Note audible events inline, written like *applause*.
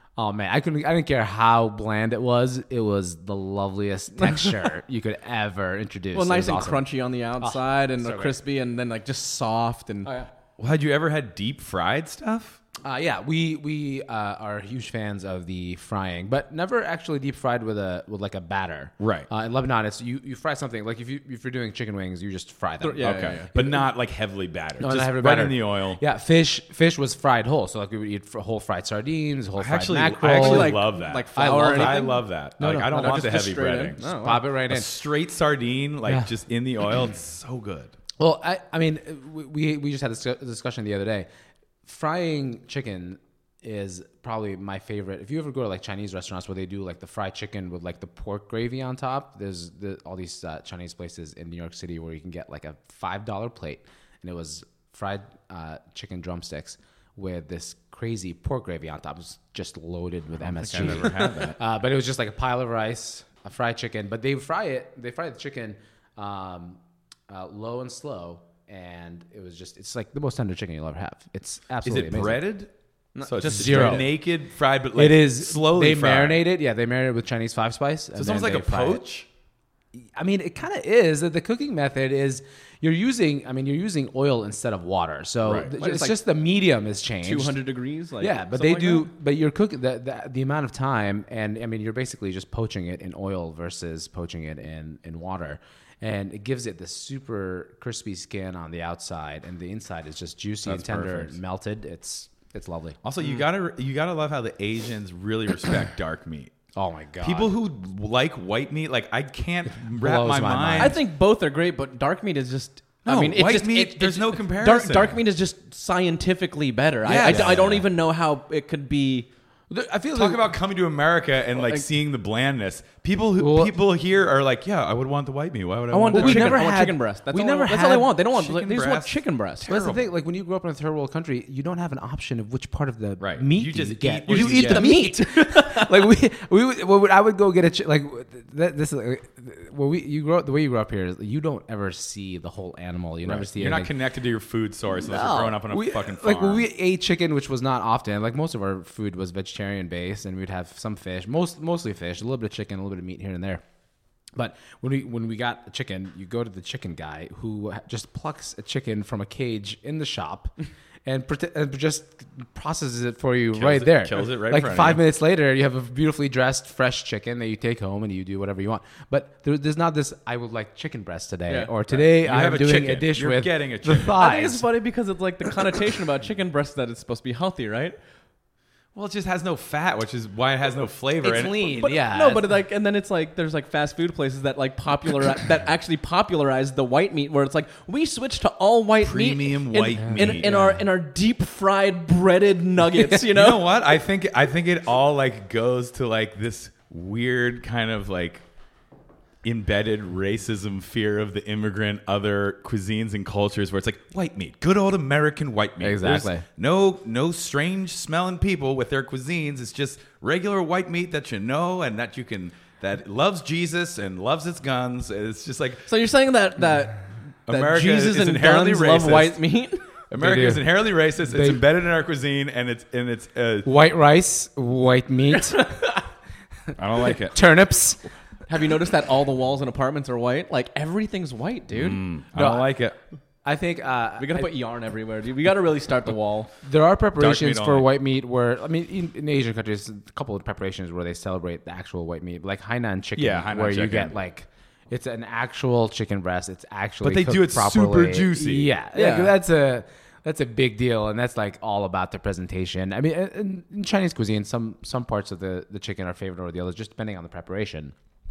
Oh man, I couldn't. I didn't care how bland it was. It was *laughs* the loveliest texture you could ever introduce. Well, It nice was and awesome. crunchy on the outside and so Oh, good. crispy, and then like just soft and. Well, had you ever had deep fried stuff? Uh, yeah, we we uh, are huge fans of the frying, but never actually deep fried with a with like a batter. Right. Uh, in Lebanon, it's you, you fry something like if you if you're doing chicken wings, you just fry them. Yeah, okay, yeah, yeah. but not like heavily battered. No, just not have it right battered. in the oil. Yeah, fish fish was fried whole, so like we would eat fr- whole fried sardines, whole fried actually- I mackerel. actually like, like- love that. Like I flour or love that. I anything. love that. No, like, no, I don't no, want just- the just heavy straight breading. in. No. pop it right A in. straight sardine, like Yeah. just in the oil. It's so good. Well, I, I mean, we, we just had this discussion the other day. Frying chicken is probably my favorite. If you ever go to like Chinese restaurants where they do like the fried chicken with like the pork gravy on top, there's the, all these uh, Chinese places in New York City where you can get like a five dollar plate, and it was fried uh, chicken drumsticks with this crazy pork gravy on top. It was just loaded with MSG. I've never had that. *laughs* Uh, but it was just like a pile of rice, a fried chicken. But they fry it. They fry the chicken um, uh, low and slow, and it was just. It's like the most tender chicken you'll ever have. It's Is absolutely it amazing. breaded? so it's just just zero. naked fried, but like it is slowly. They fried. marinate it. Yeah, they marinate it with Chinese five spice. So it's almost like a poach. I mean, it kind of is. The cooking method is you're using. I mean, you're using oil instead of water. So Right. th- But it's it's like just the medium is changed. Two hundred degrees, like yeah, but something they like do. that? But you're cooking the, the the amount of time, and I mean, you're basically just poaching it in oil versus poaching it in in water, and it gives it this super crispy skin on the outside, and the inside is just juicy That's and tender perfect. and melted. It's it's lovely. Also, you gotta you gotta love how the Asians really *coughs* respect dark meat. Oh my god! People who like white meat, like I can't wrap Blows my, my mind. mind. I think both are great, but dark meat is just. No, I mean, it's white just, meat, it- it- there's no dark- comparison. Dark, meat is just scientifically better. I, I, Yes. I don't even know how it could be. I feel Talk like- about coming to America and like seeing the blandness. People who Well- people here are like, yeah, I would want the white meat. Why would I, I want the the we white chicken. never I want had- chicken breast. That's, we all, never I, that's all they had want. They don't want. chicken They just want breast. chicken breast. But that's the thing. Like when you grow up in a third world country, you don't have an option of which part of the Right. meat You you just you get. eat what you, you *laughs* eat get. the meat. *laughs* like we, we, would- well, I would go get a chi- like th- this is like, well, we you grow up the way you grow up here is you don't ever see the whole animal. You never see. You're not everything. connected to your food source unless you're growing up on a We- fucking farm. like when we ate chicken, which was not often. Like most of our food was vegetarian based, and we'd have some fish, most mostly fish, a little bit of chicken, a little bit of meat here and there. But when we when we got a chicken, you go to the chicken guy who just plucks a chicken from a cage in *laughs* the shop. And prote- and just processes it for you right it- there. kills it right in Like front of five you. minutes later, you have a beautifully dressed, fresh chicken that you take home and you do whatever you want. But there, there's not this. I would like chicken breast today, Yeah. or today You I'm have a doing a chicken. dish You're with getting a the chicken. thighs. I think it's funny because it's like the connotation about chicken breast is that it's supposed to be healthy, right? well, it just has no fat, which is why it has no flavor. It's and- lean, But yeah. no, but like, and then it's like there's like fast food places that like *coughs* popular that actually popularize the white meat, where it's like we switch to all white Premium meat in- white in, meat. in, our in our deep fried *laughs* breaded nuggets. You You know, know what? I think I think it all like goes to like this weird kind of like embedded racism fear of the immigrant other cuisines and cultures where it's like white meat good old american white meat There's Exactly. no no strange smelling people with their cuisines it's just regular white meat that you know and that you can that loves jesus and loves its guns it's just like so you're saying that that, that America Jesus is and inherently guns racist. love white meat. *laughs* america They do. is inherently racist it's They- embedded in our cuisine and it's and it's uh, White rice, white meat, *laughs* i don't like it turnips. Have you noticed that all the walls in apartments are white? Like everything's white, dude. i don't like it I think uh, We gotta put yarn everywhere, dude. We gotta really start the wall. there are preparations meat for only. white meat where, I mean, in, in Asian countries, a couple of preparations where they celebrate the actual white meat, like Hainan chicken, Yeah, Hainan where you chicken. get like. It's an actual chicken breast. It's actually But they do cooked it super properly. juicy. Yeah, Yeah. Like, that's a that's a big deal, and that's like all about the presentation. I mean, in, in Chinese cuisine, some some parts of the the chicken are favored over the others, just depending on the preparation.